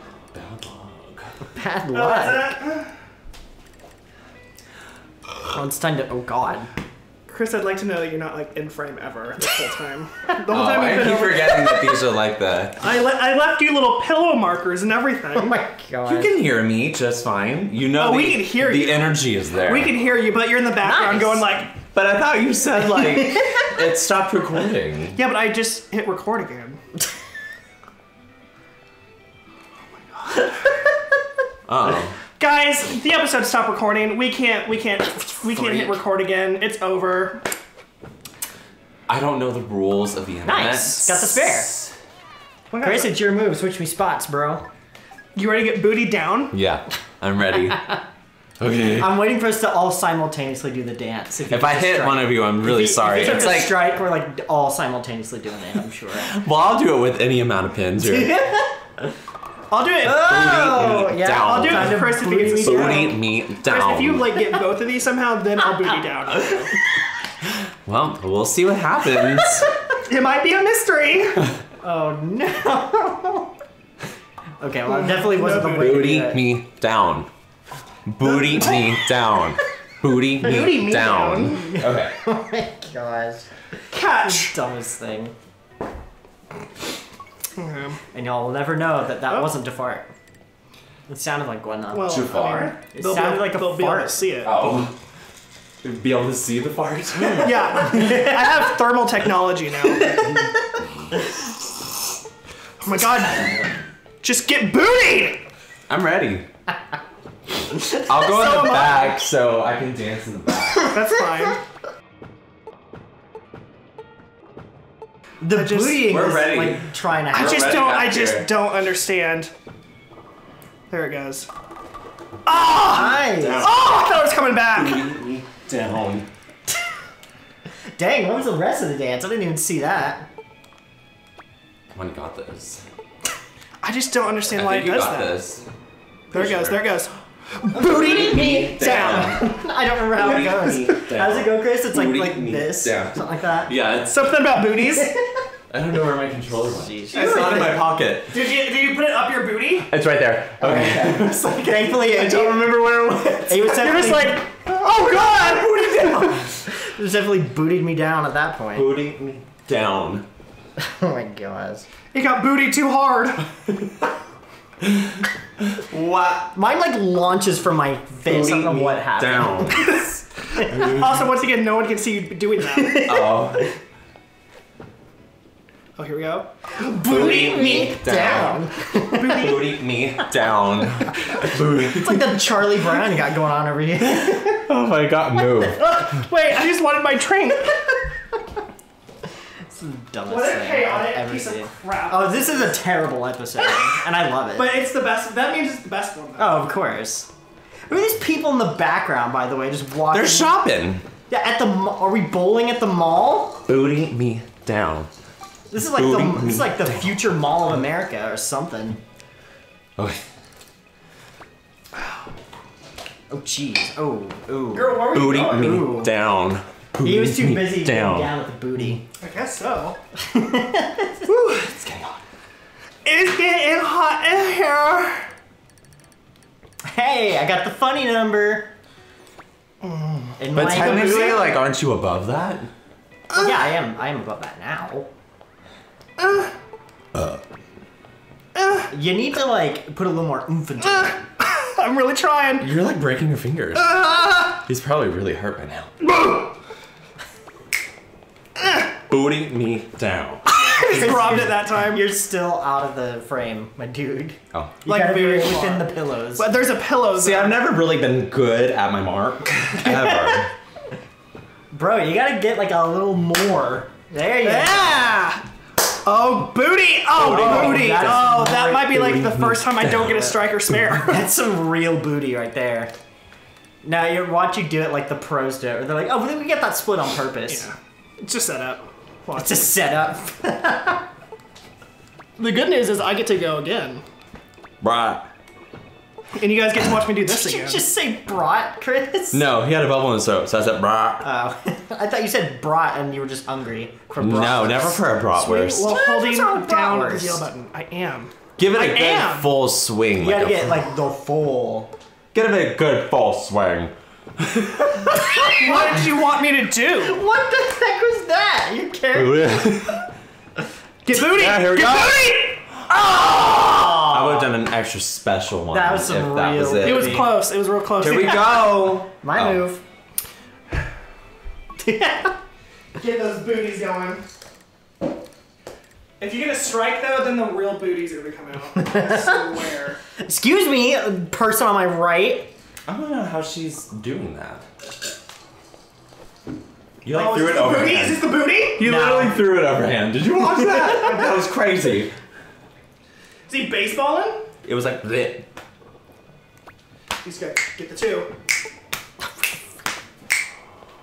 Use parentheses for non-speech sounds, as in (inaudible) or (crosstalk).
bad luck. Bad luck. that's. Oh, it's time to. Oh god. Chris, I'd like to know that you're not like in frame ever this whole time. The whole Oh, time I keep over. forgetting that (laughs) these are like the. I, le- I left you little pillow markers and everything. Oh my god. You can hear me just fine. You know Oh, the, we can hear the you. energy is there. we can hear you, but you're in the background Nice. going like, But I thought you said like (laughs) it stopped recording. yeah, but I just hit record again. Oh. My god. (laughs) Oh. Guys, the episode stopped recording. We can't, we can't, we can't hit record again. It's over. I don't know the rules of the internet. Nice. Got the spare. Whatever. Chris, it's your move. Switch me spots, bro. You ready to get booty down? Yeah, I'm ready. (laughs) okay. I'm waiting for us to all simultaneously do the dance. you If I hit strike. one of you, I'm really If you- sorry. If you It's like, strike, we're like all simultaneously doing it. I'm sure. (laughs) well, I'll do it with any amount of pins. (laughs) I'll do it. Oh, Booty yeah. down. I'll do it to if if me down. Booty me down. if you like get both of these somehow, then I'll booty down. (laughs) well, we'll see what happens. It might be a mystery. Oh no. okay, well, it definitely wasn't the way Booty me down. Booty (laughs) me down. Booty me, Booty me down. (laughs) Okay. (laughs) Oh my gosh. Catch. Dumbest thing. Okay. And y'all will never know that that Oh. wasn't a fart. It sounded like one. Well, Too I far? mean, It sounded be, like a they'll be able to fart. see it. Oh. Be able to see the fart? Yeah, I have thermal technology now. Oh my god! Just get bootied! I'm ready. I'll go (laughs) So in the am I. back so I can dance in the back. (laughs) That's fine. The I just- bootying We're is ready. like trying to I just don't. back I just here. don't understand. There it goes. Ah! Nice. Down. Oh, I thought it was coming back. Booty (laughs) me down. Dang, what was the rest of the dance? I didn't even see that. Come on, you got this. I just don't understand I why think it you does got that. this. There it goes. Sure. There it goes. Booty me down. (laughs) I don't remember how it Booty goes. me How does it go, Chris? It's like Booty like me this, down. something like that. Yeah, it's. Something about booties. (laughs) I don't know where my controller went. Jeez. It's not in my pocket. Did you did you put it up your booty? It's right there. Okay. (laughs) Thankfully, I don't remember where it went. it was You're definitely just like, oh god, booty down. it was definitely bootied me down at that point. Booty me down. Oh my gosh. It got booty too hard. What? Mine like launches from my face. I don't know what happened. Down. (laughs) Also, once again, no one can see you doing that. oh. (laughs) Oh, here we go. Booty me Down. Booty me down. It's like the Charlie Brown you got going on over here. Oh my god, move. (laughs) Wait, I just wanted my drink. It's the dumbest What a thing I've chaotic ever piece seen. of crap. Oh, this is a terrible episode, (laughs) and I love it. But it's the best. That means it's the best one. Though. oh, of course. Who are these people in the background, by the way, just walking? They're shopping. Yeah, at the. Are we bowling at the mall? Booty me down. This is like Booty the. This is like the future Mall of America or something. Okay. Oh, jeez. Oh, ooh. Girl, where were you Booty going? me Ooh. down. He was too busy down. down. down with the booty. I guess so. (laughs) It's getting hot. It's getting hot in here. Hey, I got the funny number. Mm. But technically, like, aren't you above that? Well, yeah, I am. I am above that now. you need to like put a little more oomph into it. (laughs) I'm really trying. You're like breaking your fingers. He's probably really hurt by now. (laughs) Booty me down. (laughs) Just robbed it that time. You're still out of the frame, my dude. Oh. You Like very within the pillows. But there's a pillow. See, there. I've never really been good at my mark. Ever. (laughs) Bro, you gotta get like a little more. There you go. Yeah. Oh, booty! Oh, Booty. booty! That's Oh, that might be like the first time I don't get a strike or spare. (laughs) That's some real booty right there. Now you watch you do it like the pros do it. Where they're like, oh, we get that split on purpose. yeah. It's just set up. Watch It's a setup. (laughs) The good news is I get to go again, Right. and you guys get to watch me do this Did you again. just say brat, Chris? No, he had a bubble in his throat, so I said, brah. Oh, (laughs) I thought you said brat and you were just hungry for brat. No, never for a bratwurst. Well, holding What's wrong with down bratwurst? the yellow button. I am. Give it a I good am. full swing. You gotta a get f- like the full. Give it a good full swing. What did you want me to do? What the heck was that? Your character. Oh, get booty! Yeah, here we Get go. booty! Oh! Ah! I would have done an extra special one. That was some if that was real- it. It was close. It was real close. Here we go. My Oh. move. (laughs) Get those booties going. If you get a strike though, then the real booties are gonna come out. I swear. (laughs) Excuse me, person on my right. I don't know how she's doing that. You like Oh, threw it this the booty? Is overhand. this the booty? You No. literally threw it overhand. Did you watch that? (laughs) that was crazy. Is he baseballing? It was like bleh. He's gonna get the two.